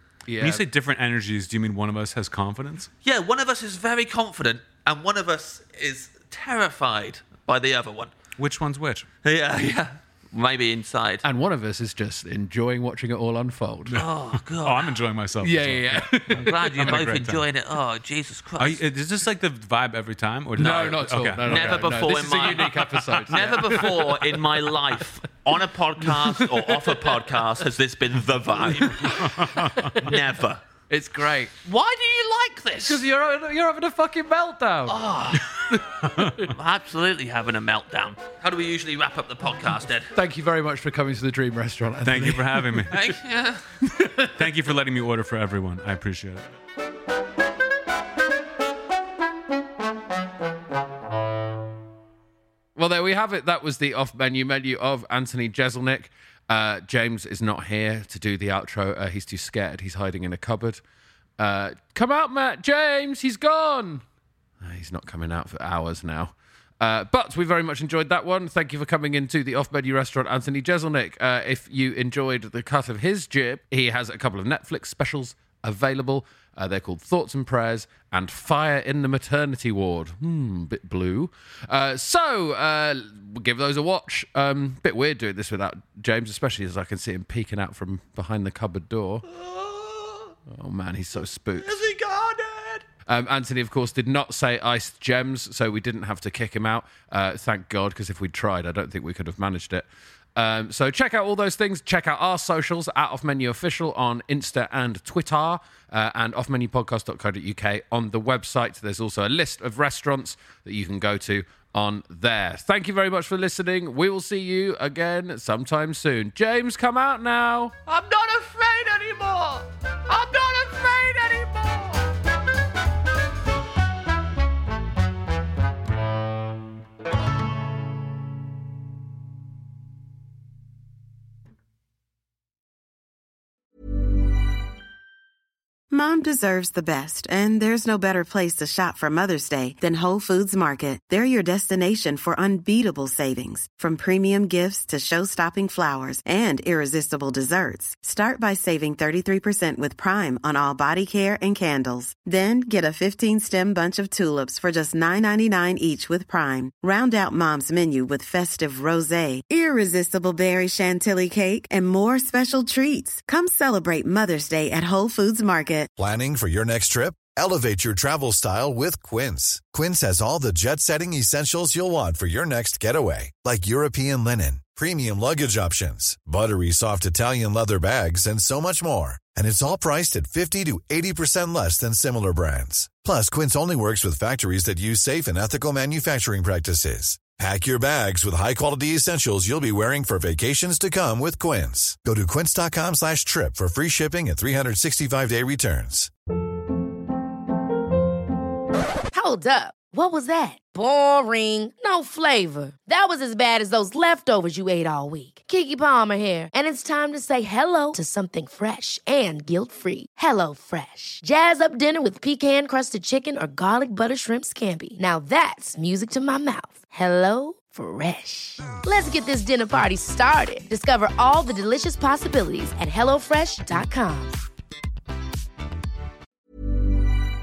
Yeah. When you say different energies, do you mean one of us has confidence? Yeah, one of us is very confident, and one of us is terrified by the other one. Which one's which? Yeah, yeah. Maybe inside. and one of us is just enjoying watching it all unfold. Oh Oh, God! I'm enjoying myself. yeah, as well. yeah, yeah. I'm glad you're having a great both time. enjoying it. Oh Jesus Are you, Christ! is this like the vibe every time, or did No, I- not at all. Okay. No, no, Never no, no. before This in is a my- unique episode. Never before in my life, on a podcast or off a podcast, has this been the vibe. Never. It's great. Why do you like this? Because you're you're having a fucking meltdown. I'm absolutely having a meltdown. How do we usually wrap up the podcast, Ed? Thank you very much for coming to the Dream Restaurant. Anthony. Thank you for having me. Hey, yeah. Thank you for letting me order for everyone. I appreciate it. Well, there we have it. That was the off menu menu of Anthony Jeselnik. Uh, James is not here to do the outro. Uh, he's too scared. He's hiding in a cupboard. Uh, come out, Matt. James, he's gone. Uh, he's not coming out for hours now. Uh, but we very much enjoyed that one. Thank you for coming into the off menu restaurant, Anthony Jeselnik. Uh, if you enjoyed the cut of his jib, he has a couple of Netflix specials available. Uh, they're called Thoughts and Prayers and Fire in the Maternity Ward. Hmm, bit blue. Uh, so uh, we'll give those a watch. Um, bit weird doing this without James, especially as I can see him peeking out from behind the cupboard door. Oh man, he's so spooked. Is he gone, Ed? Um, Anthony, of course, did not say iced gems, so we didn't have to kick him out. Uh, thank God, because if we'd tried, I don't think we could have managed it. Um, so check out all those things. Check out our socials at Off Menu Official on Insta and Twitter, uh, and offmenupodcast.co.uk on the website. There's also a list of restaurants that you can go to on there. Thank you very much for listening. We will see you again sometime soon. James, come out now. I'm not afraid anymore. I'm not afraid anymore. Mom deserves the best, and there's no better place to shop for Mother's Day than Whole Foods Market. They're your destination for unbeatable savings, from premium gifts to show-stopping flowers and irresistible desserts. Start by saving 33% with Prime on all body care and candles. Then get a 15-stem bunch of tulips for just $9.99 each with Prime. Round out Mom's menu with festive rosé, irresistible berry chantilly cake, and more special treats. Come celebrate Mother's Day at Whole Foods Market. Planning for your next trip? Elevate your travel style with Quince. Quince has all the jet setting essentials you'll want for your next getaway, like European linen, premium luggage options, buttery soft Italian leather bags, and so much more. And it's all priced at 50 to 80% less than similar brands. Plus, Quince only works with factories that use safe and ethical manufacturing practices. Pack your bags with high-quality essentials you'll be wearing for vacations to come with Quince. Go to quince.com slash trip for free shipping and 365-day returns. Hold up. What was that? Boring. No flavor. That was as bad as those leftovers you ate all week. Kiki Palmer here, and it's time to say hello to something fresh and guilt-free. Hello Fresh. Jazz up dinner with pecan-crusted chicken or garlic butter shrimp scampi. Now that's music to my mouth. Hello Fresh. Let's get this dinner party started. Discover all the delicious possibilities at hellofresh.com.